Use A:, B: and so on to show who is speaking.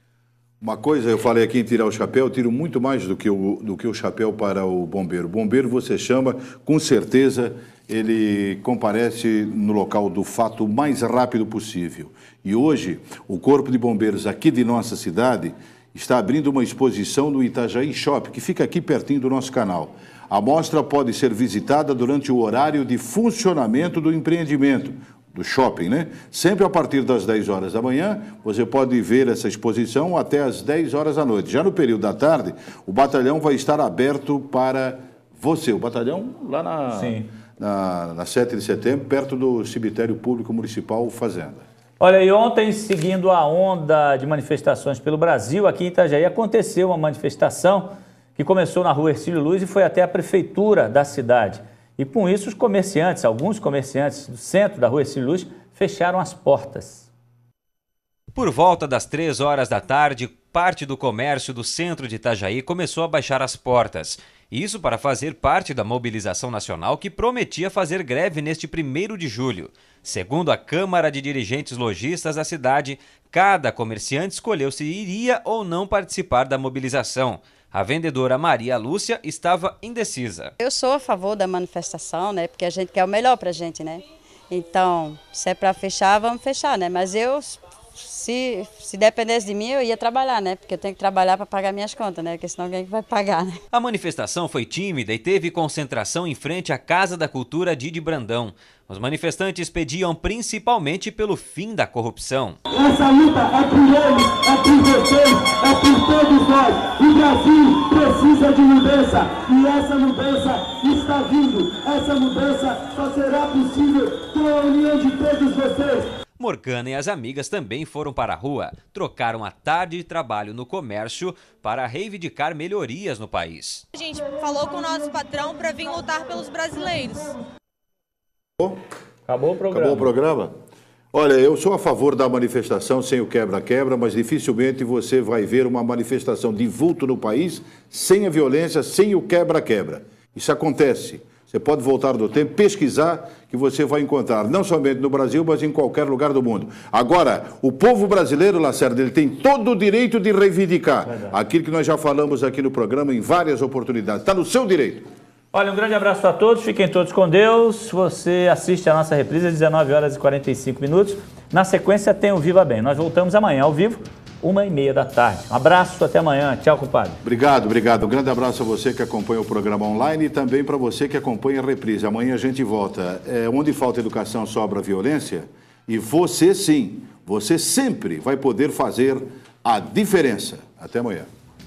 A: Uma coisa, eu falei aqui em tirar o chapéu, eu tiro muito mais do que, o, do que o chapéu para o bombeiro. Bombeiro você chama, com certeza ele comparece no local do fato o mais rápido possível. E hoje, o Corpo de Bombeiros aqui de nossa cidade está abrindo uma exposição no Itajaí Shop, que fica aqui pertinho do nosso canal. A mostra pode ser visitada durante o horário de funcionamento do empreendimento, do shopping, né? Sempre a partir das 10 horas da manhã, você pode ver essa exposição até as 10 horas da noite. Já no período da tarde, o batalhão vai estar aberto para você. O batalhão lá na, na, na 7 de setembro, perto do cemitério público municipal Fazenda.
B: Olha, e ontem, seguindo a onda de manifestações pelo Brasil, aqui em Itajaí aconteceu uma manifestação que começou na rua Ercílio Luz e foi até a prefeitura da cidade. E com isso, os comerciantes, alguns comerciantes do centro da rua Luz, fecharam as portas.
C: Por volta das três horas da tarde, parte do comércio do centro de Itajaí começou a baixar as portas. Isso para fazer parte da mobilização nacional que prometia fazer greve neste 1 de julho. Segundo a Câmara de Dirigentes Logistas da cidade, cada comerciante escolheu se iria ou não participar da mobilização. A vendedora Maria Lúcia estava indecisa.
D: Eu sou a favor da manifestação, né? Porque a gente quer o melhor para a gente, né? Então, se é para fechar, vamos fechar, né? Mas eu se, se dependesse de mim, eu ia trabalhar, né? Porque eu tenho que trabalhar para pagar minhas contas, né? Porque senão quem vai pagar, né?
C: A manifestação foi tímida e teve concentração em frente à Casa da Cultura Didi Brandão. Os manifestantes pediam principalmente pelo fim da corrupção.
E: Essa luta é por eles, é por vocês, é por todos nós. O Brasil precisa de mudança e essa mudança está vindo. Essa mudança só será possível com a união de todos vocês.
C: Morgana e as amigas também foram para a rua. Trocaram a tarde de trabalho no comércio para reivindicar melhorias no país.
F: A gente falou com o nosso patrão para vir lutar pelos brasileiros.
B: Acabou o programa.
A: Acabou o programa? Olha, eu sou a favor da manifestação sem o quebra-quebra, mas dificilmente você vai ver uma manifestação de vulto no país sem a violência, sem o quebra-quebra. Isso acontece. Você pode voltar do tempo, pesquisar, que você vai encontrar, não somente no Brasil, mas em qualquer lugar do mundo. Agora, o povo brasileiro, Lacerda, ele tem todo o direito de reivindicar Verdade. aquilo que nós já falamos aqui no programa em várias oportunidades. Está no seu direito.
B: Olha, um grande abraço a todos, fiquem todos com Deus. Você assiste a nossa reprise às 19 horas e 45 minutos. Na sequência tem o Viva Bem. Nós voltamos amanhã ao vivo uma e meia da tarde. Um abraço, até amanhã. Tchau, compadre.
A: Obrigado, obrigado. Um grande abraço a você que acompanha o programa online e também para você que acompanha a reprise. Amanhã a gente volta. É, onde falta educação, sobra violência. E você sim, você sempre vai poder fazer a diferença. Até amanhã.